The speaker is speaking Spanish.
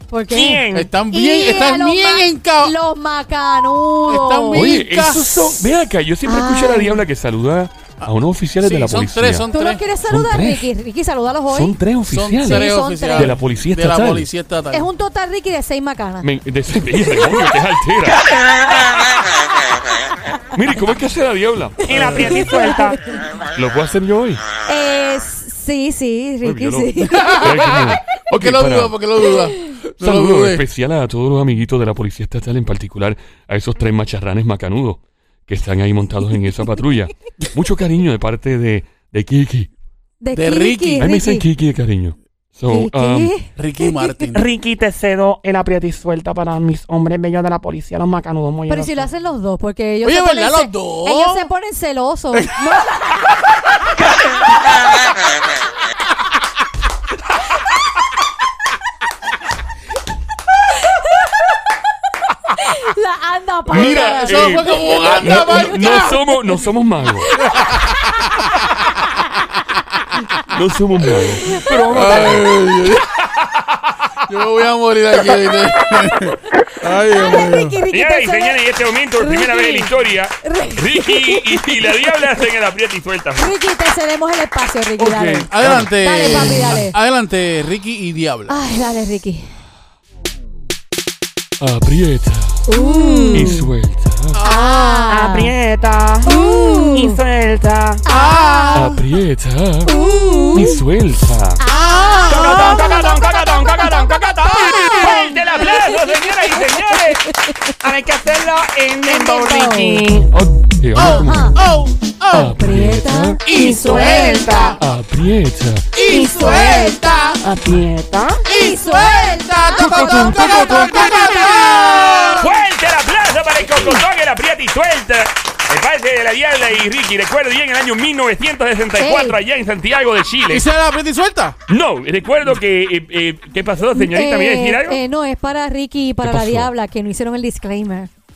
¿Por qué? ¿Quién? Están Y bien, a están los ma- bien encabados. Los macanudos. Están bien- Oye, Mica. esos son. Ve acá, yo siempre escucho a la diabla que saluda a unos oficiales de la son policía. tres, son ¿Tú tres. no quieres Son saludar, tres. Ricky? Ricky, saludalos hoy. Son tres Son oficiales. tres Sí, son oficiales. tres. De la policía De la estatal. policía estatal. Es un total, Ricky, de seis macanas. Me, de ese ella se coño, que es altera. Mire, ¿cómo es que hace la diabla? Y la aprieta y suelta. ¿Lo puedo hacer yo hoy? Eh, sí, sí, Ay, Ricky, yo lo- sí. Ay, qué bueno. ¿Por qué Ok, lo para- duda? ¿Por qué lo duda? No lo Saludo dudes. especial a todos los amiguitos de la Policía Estatal, en particular a esos tres macharranes macanudos que están ahí montados en esa patrulla. Mucho cariño de parte de, de Kiki. De, De Ricky. Ricky. Ahí me dicen Kiki de cariño. So, um, Ricky. Ricky Martin. Ricky, te cedo el apriete y suelta para mis hombres bellos de la policía, los macanudos molleros. Pero si lo hacen los dos, porque ellos Oye, se ponen ¿verdad? ce- Los dos. Ellos se ponen celosos. No, la anda para Mira, eso eh, fue como un no, anda, no- no marca. somos, no somos magos. No somos magos. Pero vamos a Ay, Yo me voy a morir aquí. ¿viste? Ay, Dios mío. Ricky, Ricky, Señoras te y cedo- señores, en este momento, por primera vez Ricky. en la historia, Ricky y, y la diabla hacen el apriete y suelta. Ricky, te cedemos el espacio, Ricky, dale. Adelante. Dale, papi, dale. Adelante, Ricky y Diabla. Ay, dale, Ricky. Aprieta Uh, y suelta. ah, Aprieta uh, y suelta. ah, Aprieta uh, Ah. y suelta. ah. ¡Cacatón, cacatón, cacatón, cacatón, cacatón! ¡Fuerte el aplauso, señoras y señores! Ahora hay que hacerlo en Dembow. dembow, Ricky. Ok, vamos como- ah. Oh, oh. Aprieta, Aprieta y suelta. aprieta. Y suelta. Aprieta. Y suelta. Tocotón, tocotón, tocotón. ¡Fuerte el aplauso para el cocotón, el apriete y suelta! El padre de la diabla y Ricky, recuerdo bien el año 1964 Ey. allá en Santiago de Ah. Chile. ¿Y se la aprieta y suelta? No, recuerdo que... eh, eh, ¿Qué pasó, señorita? ¿Me iba a decir Eh, algo? eh, no, es para Ricky y para ¿Qué la pasó? Diabla que no hicieron el disclaimer.